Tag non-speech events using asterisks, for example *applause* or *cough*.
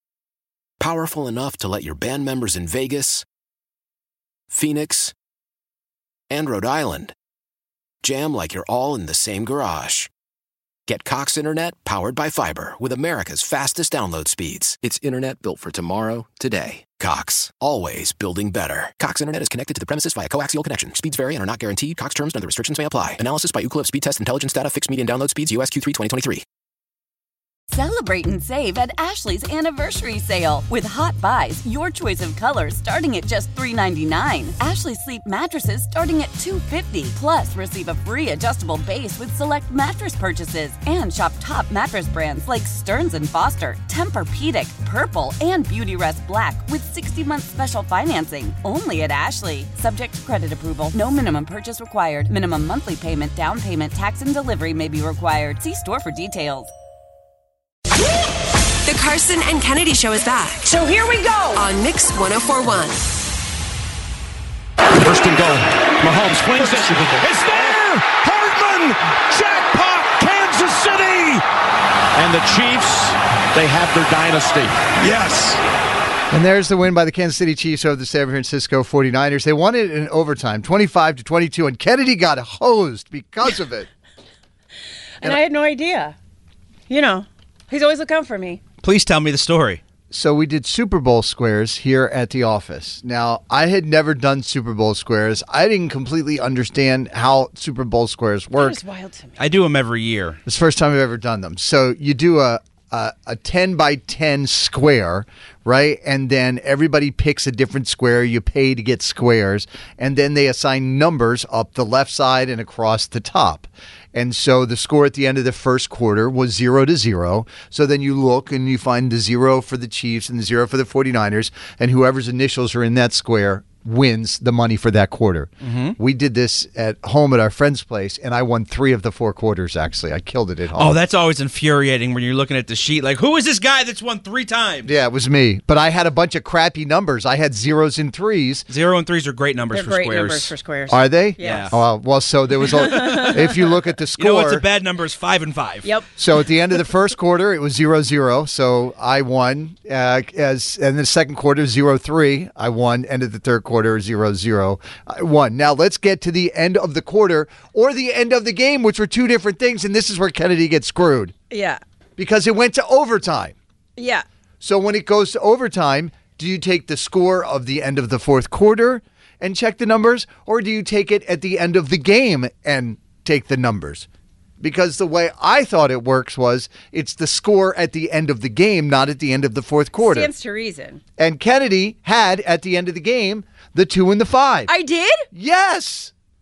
Powerful enough to let your band members in Vegas, Phoenix, and Rhode Island jam like you're all in the same garage. Get Cox Internet powered by fiber with America's fastest download speeds. It's internet built for tomorrow, today. Cox, always building better. Cox Internet is connected to the premises via coaxial connection. Speeds vary and are not guaranteed. Cox terms and other restrictions may apply. Analysis by Ookla Speed Test Intelligence Data. Fixed median download speeds. USQ3 2023. Celebrate and save at Ashley's anniversary sale with hot buys, your choice of colors starting at just $3.99. Ashley Sleep mattresses starting at $2.50. Plus, receive a free adjustable base with select mattress purchases and shop top mattress brands like Stearns and Foster, Tempur-Pedic, Purple, and Beautyrest Black with 60-month special financing only at Ashley. Subject to credit approval, no minimum purchase required. Minimum monthly payment, down payment, tax, and delivery may be required. See store for details. The Carson and Kennedy Show is back. So here we go on Mix 1041. First and goal. Mahomes flings it. It's there. Hartman. Jackpot. Kansas City. And the Chiefs, they have their dynasty. Yes. And there's the win by the Kansas City Chiefs over the San Francisco 49ers. They won it in overtime, 25 to 22, and Kennedy got hosed because of it. And I had no idea. You know, he's always looking out for me. Please tell me the story. So we did Super Bowl squares here at the office. Now, I had never done Super Bowl squares. I didn't completely understand how Super Bowl squares work. It's wild to me. I do them every year. It's the first time I've ever done them. So you do a a, a ten by ten square, right? And then everybody picks a different square. You pay to get squares, and then they assign numbers up the left side and across the top. And so the score at the end of the first quarter was zero to zero. So then you look and you find the zero for the Chiefs and the zero for the 49ers, and whoever's initials are in that square wins the money for that quarter. Mm-hmm. We did this at home at our friend's place, and I won three of the four quarters, actually. I killed it at home. Oh, that's always infuriating when you're looking at the sheet. Like, who is this guy that's won three times? Yeah, it was me. But I had a bunch of crappy numbers. I had zeros and threes. Zero and threes are great numbers They're for great squares. numbers for squares. Are they? Yes. Oh, well, so there was a. *laughs* if you look at the you score. know what's a bad number is five and five. Yep. So at the end of the first quarter, it was 0 0. So I won. Uh, as And the second quarter, 0 3. I won. End of the third quarter, 0 0. I won. Now let's get to the end of the quarter or the end of the game, which were two different things. And this is where Kennedy gets screwed Yeah. because it went to overtime. Yeah. So when it goes to overtime, do you take the score of the end of the fourth quarter and check the numbers, or do you take it at the end of the game and take the numbers? Because the way I thought it works was it's the score at the end of the game, not at the end of the fourth quarter. Stands to reason. and Kennedy had at the end of the game the two and the five. I did? yes,